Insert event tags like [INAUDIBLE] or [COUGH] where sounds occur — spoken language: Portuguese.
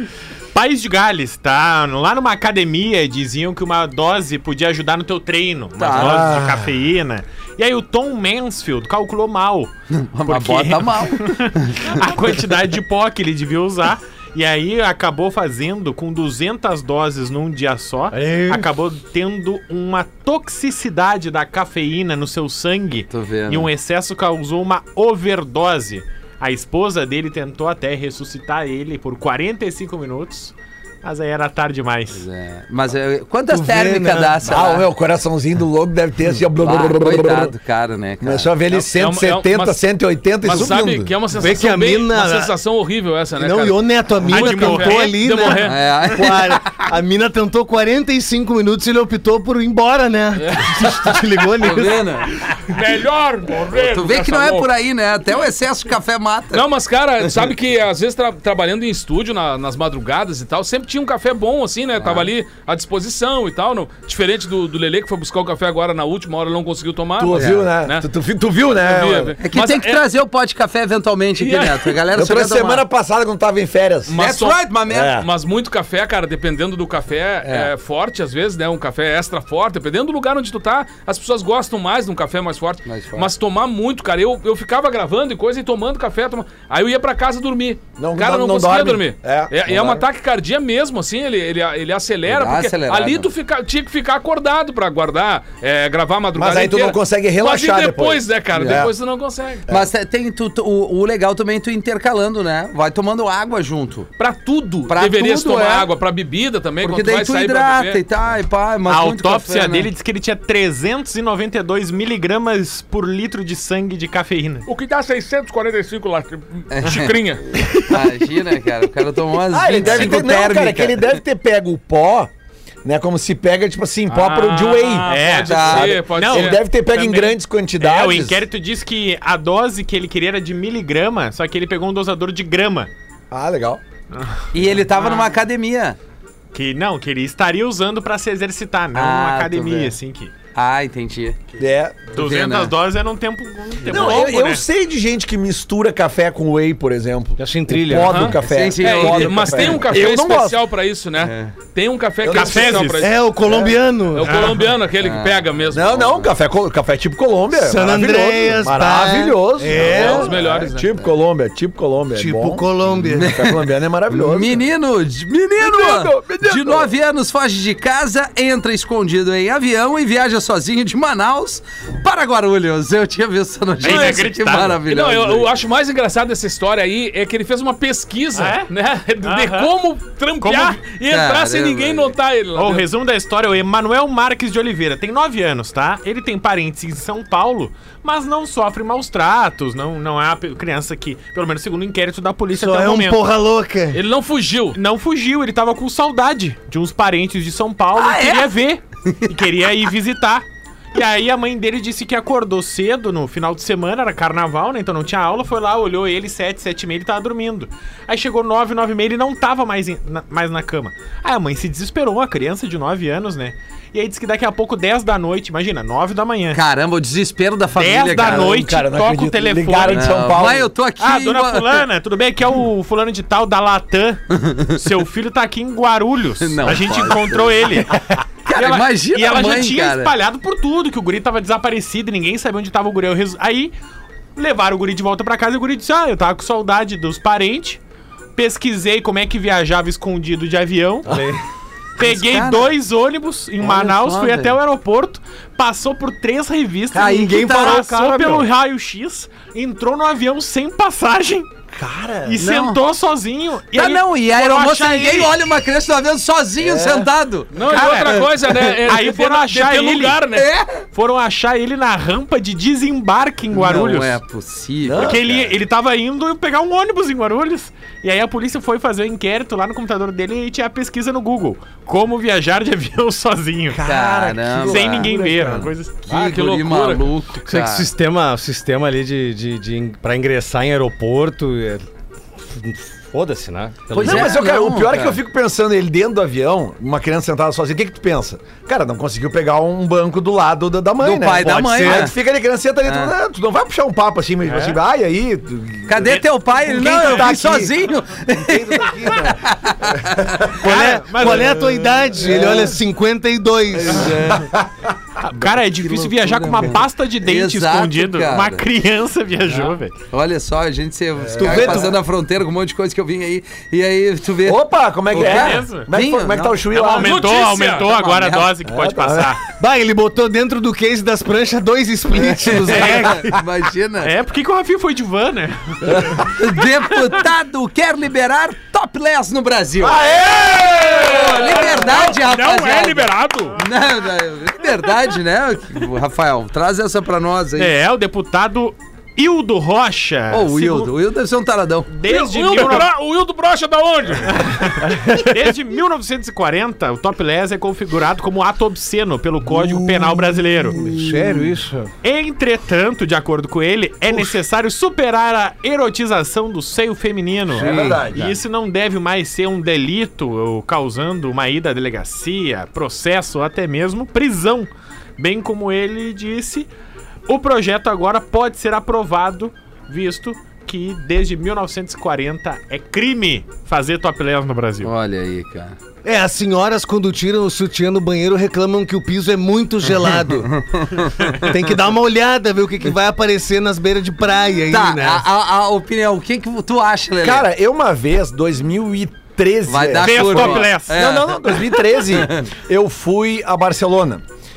País de Gales, tá? Lá numa academia diziam que uma dose podia ajudar no teu treino. Uma Tá. dose de cafeína. E aí o Tom Mansfield calculou mal. [LAUGHS] Mas bota mal. [LAUGHS] a quantidade de pó que ele devia usar. E aí acabou fazendo com 200 doses num dia só. Acabou tendo uma toxicidade da cafeína no seu sangue. Tô vendo. E um excesso causou uma overdose. A esposa dele tentou até ressuscitar ele por 45 minutos. Mas aí era tarde demais. É, Mas é, quantas térmicas dá, sei lá? Ah, o meu coraçãozinho do lobo deve ter assim, ó. blá, blá, blá, Ah, blá, blá, blá. coitado, cara, né? cara? Começou a ver ele É uma- é uma- 170, mas- 180 e Mas subindo. sabe que é uma sensação que a bem- mina- uma sensação horrível essa, né, Não, cara? e o Neto, a mina de tentou morrer, ali, de né? morrer. É, Quara- A mina tentou 45 minutos e ele optou por ir embora, né? [LAUGHS] tu te ligou tá nisso? vendo? [LAUGHS] Melhor morrer. Tu vê que não é por aí, né? Até o excesso de café mata. Não, [LAUGHS] mas cara, sabe que às vezes tra- trabalhando em estúdio, na- nas madrugadas e tal, sempre tinha um café bom, assim, né? Ah. Tava ali à disposição e tal. não- Diferente do, do Lele, que foi buscar o café agora na última hora, não conseguiu tomar. Tu ouviu, né? Né? Tu, tu vi- tu viu, né? Eu vi, eu vi. Eu É que Mas tem que é- trazer o pó de café eventualmente [LAUGHS] aqui, E aí? Neto. A galera só trouxe quer tomar. semana passada quando tava em férias. Mas That's só- right, my man. É. Mas muito café, cara, dependendo do café é. forte, às vezes, né? Um café extra forte, dependendo do lugar onde tu tá, as pessoas gostam mais de um café mais forte. Mais forte. Mas tomar muito, cara. Eu, eu ficava gravando e coisa e tomando café. toma- Aí eu ia pra casa dormir. Não- cara, não- eu não, não conseguia dorme. dormir. É, É, não é, uma dorme. taquicardia mesmo, assim. Ele, ele, ele acelera. Ele dá Porque acelerado. ali tu fica, tinha que ficar acordado pra guardar, é, gravar a madrugada. Mas aí tu não consegue relaxar Mas e depois? depois, né, cara? É. Depois tu não consegue. Mas te- tem tu- tu- o, o legal também é tu intercalando, né? Vai tomando água junto. Pra tudo Pra deverias tudo, tomar é. água, pra bebida também. Porque quando daí vai tu sair pra hidrata beber. e tal, e pá, mas A muito autópsia café, né? dele diz que ele tinha 392 miligramas por litro de sangue de cafeína. O que dá 645 lá, tipo, É. [LAUGHS] xicrinha. [LAUGHS] Imagina, cara. O cara tomou umas Ah, 25 ele deve ter. Não, cara, é que térmicas. ele deve ter pego o pó, né? Como se pega, tipo assim, pó pro de whey. é, pode tá. ser, Ah, pode Não, ser. Ele deve ter pego em Também. grandes quantidades. É, o inquérito diz que a dose que ele queria era de miligrama, só que ele pegou um dosador de grama. Ah, legal. E ele tava Ah. numa academia. Que não, que ele estaria usando pra se exercitar, não Ah, numa tô vendo. academia, assim que. né? Ah, entendi. É. 200 né? doses era um tempo, um É tempo Não, longo, eu, eu né? sei de gente que mistura café com whey, por exemplo. Já sem trilha. O pó do Aham. café. Sim, sim, O eu- pó É, do mas tem um café Eu não especial pra isso, né? Tem um café que é Cafezes. especial pra isso. É, o colombiano. É o colombiano, aquele que pega mesmo. Ah. Não, não, café, co- café tipo Colômbia. San maravilhoso, Andreas, pá. Maravilhoso. É. É um dos melhores, né? Tipo Colômbia, tipo Colômbia. é tipo bom. Colômbia. Café colombiano é maravilhoso. Menino, de- menino, de 9 anos foge de casa, entra escondido em avião e viaja sozinho de Manaus para Guarulhos. Eu tinha visto essa notícia. É que tipo inacreditável. maravilhoso. Não, eu, eu acho mais engraçado dessa história aí é que ele fez uma pesquisa, Ah, é? né? De Aham. como trampear e entrar sem Caramba, ninguém velho. notar ele lá. Ó, o dentro. resumo da história, é o Emanuel Marques de Oliveira tem 9 anos, tá? Ele tem parentes em São Paulo, mas não sofre maus tratos, não, não é a pe- criança que, pelo menos segundo o inquérito da polícia Só é um porra louca. Ele não fugiu. Não fugiu, ele tava com saudade de uns parentes de São Paulo e queria ver. E queria ir visitar. E aí a mãe dele disse que acordou cedo no final de semana, era carnaval, né? Então não tinha aula, foi lá, olhou ele, sete, sete e meia, ele tava dormindo. Aí chegou nove, nove e meia, ele não tava mais, em- na, mais na cama. Aí a mãe se desesperou, uma criança de nove anos, né? E aí disse que daqui a pouco, dez da noite, imagina, nove da manhã. Caramba, o desespero da família, 10 da cara. noite, cara, eu não toca o acredito. telefone. Ligaram de São Não, Paulo. Mas eu tô aqui. Ah, em dona Gua- fulana, tudo bem? Aqui é o fulano de tal da Latam. Seu filho tá aqui em Guarulhos. Não a gente pode encontrou ele. Cara, e ela, imagina e ela a mãe, já tinha cara. espalhado por tudo, que o guri tava desaparecido, ninguém sabia onde tava o guri. Eu resu- Aí levaram o guri de volta pra casa e o guri disse: Ah, eu tava com saudade dos parentes. Pesquisei como é que viajava escondido de [LAUGHS] avião. Peguei Mas, cara, dois ônibus em olha Manaus, só, fui até velho. o aeroporto, passou por três revistas, Aí que tá. passou pelo raio-x, entrou no avião sem passagem. Cara, e sentou sozinho. E Tá, aí não, e a foram aeromoça, achar ninguém ele. olha uma criança do avião sozinho, sentado. Não, Cara, e outra coisa, né? É, aí de- foram de- achar de- de ele. lugar, né? É, Foram achar ele na rampa de desembarque em Guarulhos. Não é possível. Porque ele, ele tava indo pegar um ônibus em Guarulhos. E aí a polícia foi fazer o inquérito lá no computador dele e tinha a pesquisa no Google. Como viajar de [LAUGHS] avião sozinho. Caramba. Sem ninguém ver. uma Coisa assim. Que, guri loucura. maluco, Isso é cara. que o sistema, o sistema ali de, de, de- pra ingressar em aeroporto. é- Foda-se, né? Pelo Pois Não, é, mas eu, cara, não, o pior é que cara. eu fico pensando, ele dentro do avião, uma criança sentada sozinha, o que que tu pensa? Cara, não conseguiu pegar um banco do lado da, da mãe, Do né? pai e da Pode mãe, ser. né? É. Aí tu fica ali, criança senta ali, tu, ah, tu não vai puxar um papo assim, É. mas assim, ai, aí... tu- Cadê teu pai? Ele, Quem não, eu tá vim aqui? sozinho. quem tu tá aqui, né? Qual é, mas- qual é a tua idade? Ele olha 52. Cara, é difícil viajar com uma velho. pasta de dente Exato, escondido. cara. Ah, Uma criança viajou, velho. [LAUGHS] Olha só, a gente se fica vê, É. tu- passando a fronteira com um monte de coisa que eu vim aí. E aí tu vê. Opa, como é que Ô, é? cara, Como é que, vinho, foi- como é que tá não. o chui um Ela lá? aumentou, notícia! aumentou Tá uma agora a merda. dose que pode passar. Tá, né? Bah, ele botou dentro do case das pranchas dois splits dos É, [LAUGHS] Imagina. É, por que que o Rafinha foi de van, né? Deputado quer liberar topless no Brasil. Liberdade, é [LAUGHS] rapaziada. É liberado. Não, não, liberdade, né, Rafael? Traz essa pra nós aí. É, o deputado Hildo Rocha. Ô, o segundo- Wildo. O Wildo deve ser um taradão. Desde, Wildo 19... Bro- o Wildo Brocha da onde? Desde 1940, o topless é configurado como ato obsceno pelo Código Penal Brasileiro. Sério isso? Entretanto, de acordo com ele, é necessário superar a erotização do seio feminino. É verdade. E isso não deve mais ser um delito, ou causando uma ida à delegacia, processo ou até mesmo prisão. Bem como ele disse, o projeto agora pode ser aprovado, visto que desde 1940 é crime fazer top 10 no Brasil. Olha aí, cara. É, as senhoras quando tiram o sutiã no banheiro reclamam que o piso é muito [LAUGHS] gelado. Tem que dar uma olhada, ver o que, que vai aparecer nas beiras de praia aí, Tá, né? a, a- a opinião, o que, que tu acha, né, Lelê? Cara, eu uma vez, 2013. vai dar fez curva. topless. É. Não, não, não, [LAUGHS] 2013. eu fui a Barcelona.